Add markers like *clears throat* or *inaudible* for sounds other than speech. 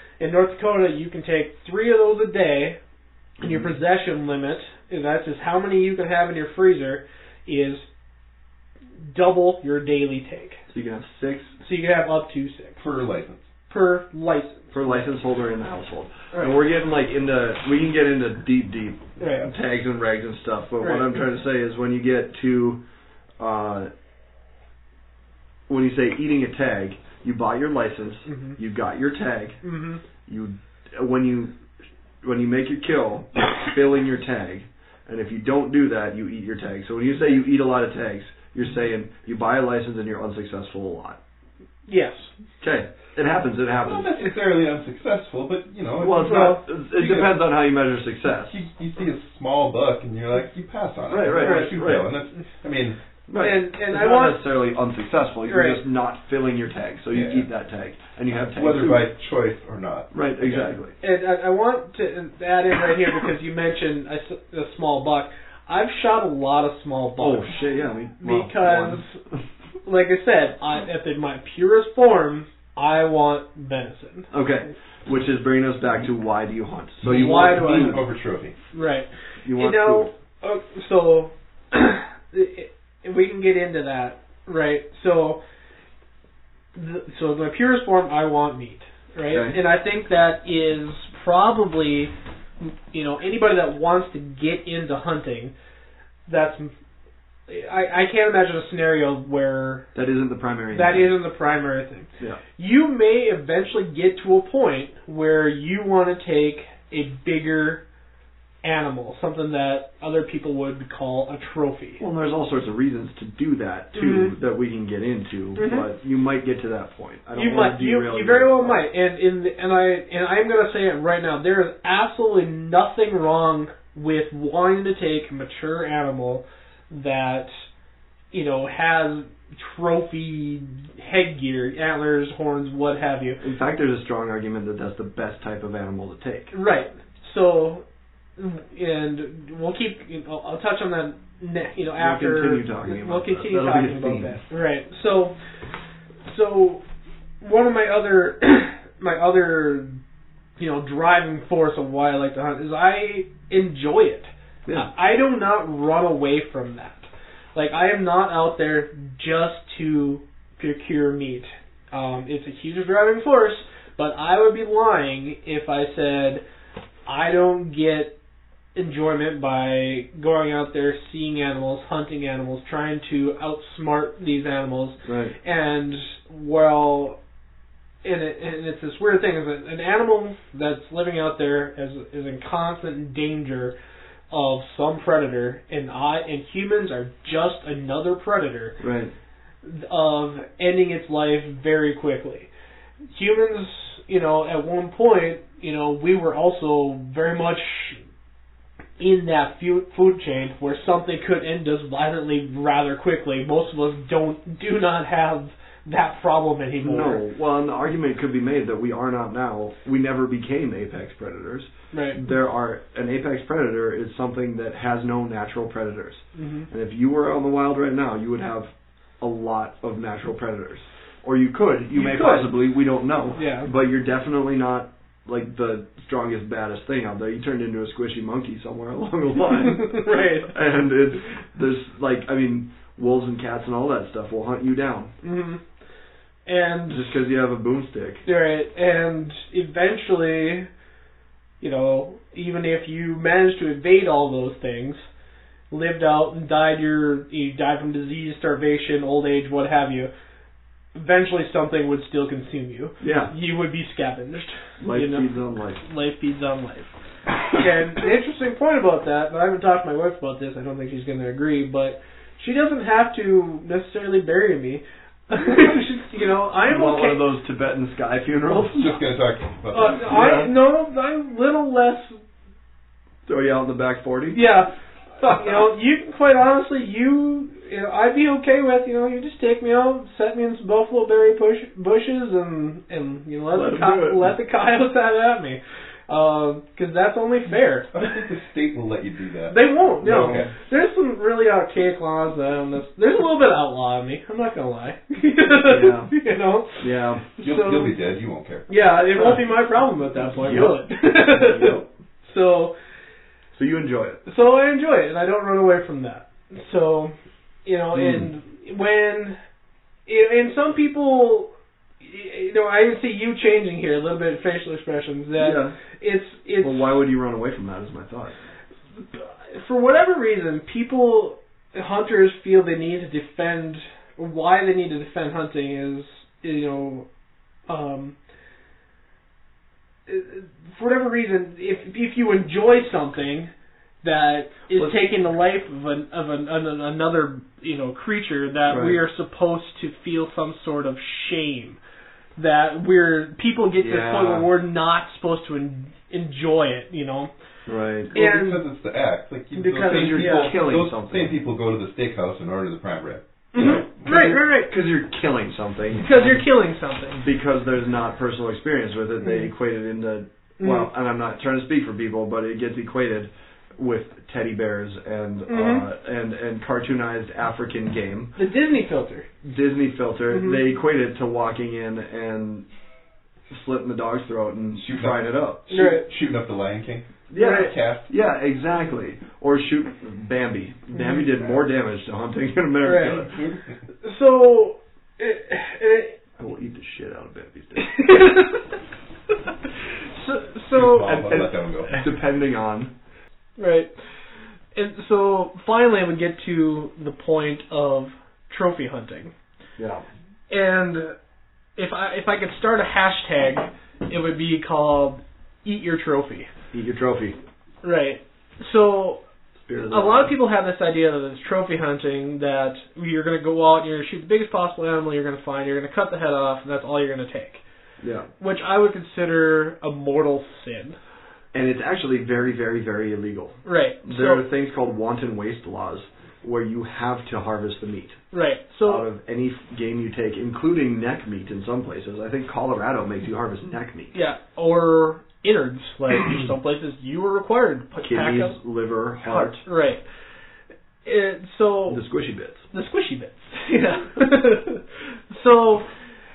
In North Dakota, you can take three of those a day, and Mm-hmm. your possession limit, and that's just how many you can have in your freezer, is double your daily take. So you can have six So you can have up to six For license. per license. per license holder in the household. Right. And we're getting like into we can get into deep, deep Right. tags and rags and stuff. But Right. what I'm trying to say is when you get to uh, when you say eating a tag, you bought your license, Mhm. you got your tag, Mm-hmm. you when you when you make your kill, you're filling your tag, and if you don't do that, you eat your tag. So when you say you eat a lot of tags, you're saying you buy a license and you're unsuccessful a lot. Yes. Okay, it happens. It Not happens. necessarily unsuccessful, but you know, Well, it's not. It depends on how you measure success. You, you see a small buck and you're like, you pass on it. Right, right, Or right, you right. fail, And that's, I mean, Right. And and it's I not want necessarily unsuccessful. You're Right. just not filling your tag, so you Yeah. eat that tag, and you have tag whether two. by choice or not. Right, exactly. and I, I want to add in right here because you mentioned a, s- a small buck. I've shot a lot of small Oh bucks. shit, yeah. We, Because- Like I said, I, if in my purest form, I want venison. *laughs* okay, which is bringing us back to why do you hunt? So you Why want do I food. hunt? Over trophy. Right. You want you know, food. uh, so *clears throat* it- it- we can get into that, right? So, the, so in my purest form, I want meat, right? Okay. And I think that is probably, you know, anybody that wants to get into hunting, that's. I, I can't imagine a scenario where That isn't the primary. that intent. isn't the primary thing. Yeah. You may eventually get to a point where you want to take a bigger animal, something that other people would call a trophy. Well, there's all sorts of reasons to do that too Mhm. that we can get into, Mhm. but you might get to that point. I don't You want might, to you, derail you very well but might, and in the, and I and I'm gonna say it right now. There is absolutely nothing wrong with wanting to take a mature animal that you know has trophy headgear, antlers, horns, what have you. In fact, there's a strong argument that that's the best type of animal to take. Right. So, and we'll keep. You know, I'll touch on that. Ne- you know, after continue talking about we'll that. continue That'll be talking a about theme. that. Right. So, so one of my other *clears throat* my other you know driving force of why I like to hunt is I enjoy it. Yeah. I do not run away from that. Like I am not out there just to procure meat. Um, it's a huge driving force, but I would be lying if I said I don't get enjoyment by going out there seeing animals, hunting animals, trying to outsmart these animals Right. and well, and, it, and it's this weird thing is that an animal that's living out there is is in constant danger of some predator, and I and humans are just another predator Right. of ending its life very quickly. Humans, you know, at one point, you know, we were also very much in that fu- food chain where something could end us violently rather quickly. Most of us don't do not have that problem anymore. No. Well, an argument could be made that we are not now. We never became apex predators. Right. There are an apex predator is something that has no natural predators. hmm And if you were out in the wild right now, you would have a lot of natural predators. Or you could. You, You may could. possibly. We don't know. Yeah. But you're definitely not like the strongest, baddest thing out there. You turned into a squishy monkey somewhere *laughs* along the line. *laughs* Right. And it's there's like I mean wolves and cats and all that stuff will hunt you down hmm And just because you have a boomstick. Right, and eventually, you know, even if you managed to evade all those things, lived out and died your you died from disease, starvation, old age, what have you, eventually something would still consume you. Yeah. You would be scavenged. Life you know? feeds on life. life feeds on life. and an interesting point about that, and I haven't talked to my wife about this, I don't think she's going to agree, but she doesn't have to necessarily bury me. *laughs* you know, I'm You want okay. one of those Tibetan sky *laughs* funerals. Just gonna talk about Uh, that. I Yeah. no, I'm a little less. Throw you out in the back forty. Yeah, you know, you quite honestly, you, you know, I'd be okay with you know, you just take me out, set me in some buffalo berry push, bushes, and and you know, let, Let the 'em co- do it. let the coyotes out at me, because that's only fair. I don't think the state will let you do that. They won't. No, Okay. there's some really archaic laws that I'm. This, there's a little bit of outlaw in me. I'm not gonna lie. *laughs* you know. Yeah. You'll, so, you'll be dead. You won't care. yeah, it won't be my problem at that point, Yep. will it? *laughs* Yep. So. So you enjoy it. so I enjoy it, and I don't run away from that. So, you know, Mm. and when, and some people, you know, I even see you changing here a little bit in facial expressions. That yeah. it's it's Well, why would you run away from that? Is my thought. for whatever reason, people hunters feel they need to defend why they need to defend hunting is you know, um, for whatever reason, if if you enjoy something that is Well, taking the life of an of an, an, an- another you know creature, that we Right. are supposed to feel some sort of shame. That we're people get to the point Yeah. where we're not supposed to en- enjoy it, you know. Right. Well, And- because it's the act. Like you, Because those same you're people, killing those something. same people go to the steakhouse and order the prime rib. Right, right, right. Because you're killing something. Because you're killing something. Because there's not personal experience with it, Mm. they equate it into well, and I'm not trying to speak for people, but it gets equated with teddy bears and Mhm. uh, and and cartoonized African game. the Disney filter. Disney filter, Mhm. they equate it to walking in and slitting the dog's throat and Shoot frying them. it up. Shoot, Right. Shooting up the Lion King. Yeah, Cast. yeah, exactly. Or shoot Bambi. Mm-hmm. Bambi did more damage to hunting in America. So, it, it, I will eat the shit out of Bambi's dick. *laughs* so, so I'll let that one go. Depending on right, and so finally we get to the point of trophy hunting, yeah. and if I if I could start a hashtag, it would be called "Eat Your Trophy." Eat your trophy. Right. So Spirit A lot of people have this idea that it's trophy hunting that you're going to go out and you're going to shoot the biggest possible animal you're going to find, you're going to cut the head off, and that's all you're going to take. Yeah. Which I would consider a mortal sin. And it's actually very, very, very illegal. Right. There So, are things called wanton waste laws where you have to harvest the meat right. out So, of any f- game you take, including neck meat in some places. I think Colorado makes you harvest neck meat. yeah. Or innards. Like, some places you were required to put Kidneys, pack up. liver, heart, Right. It, so, the squishy bits. the squishy bits. Yeah. *laughs* so,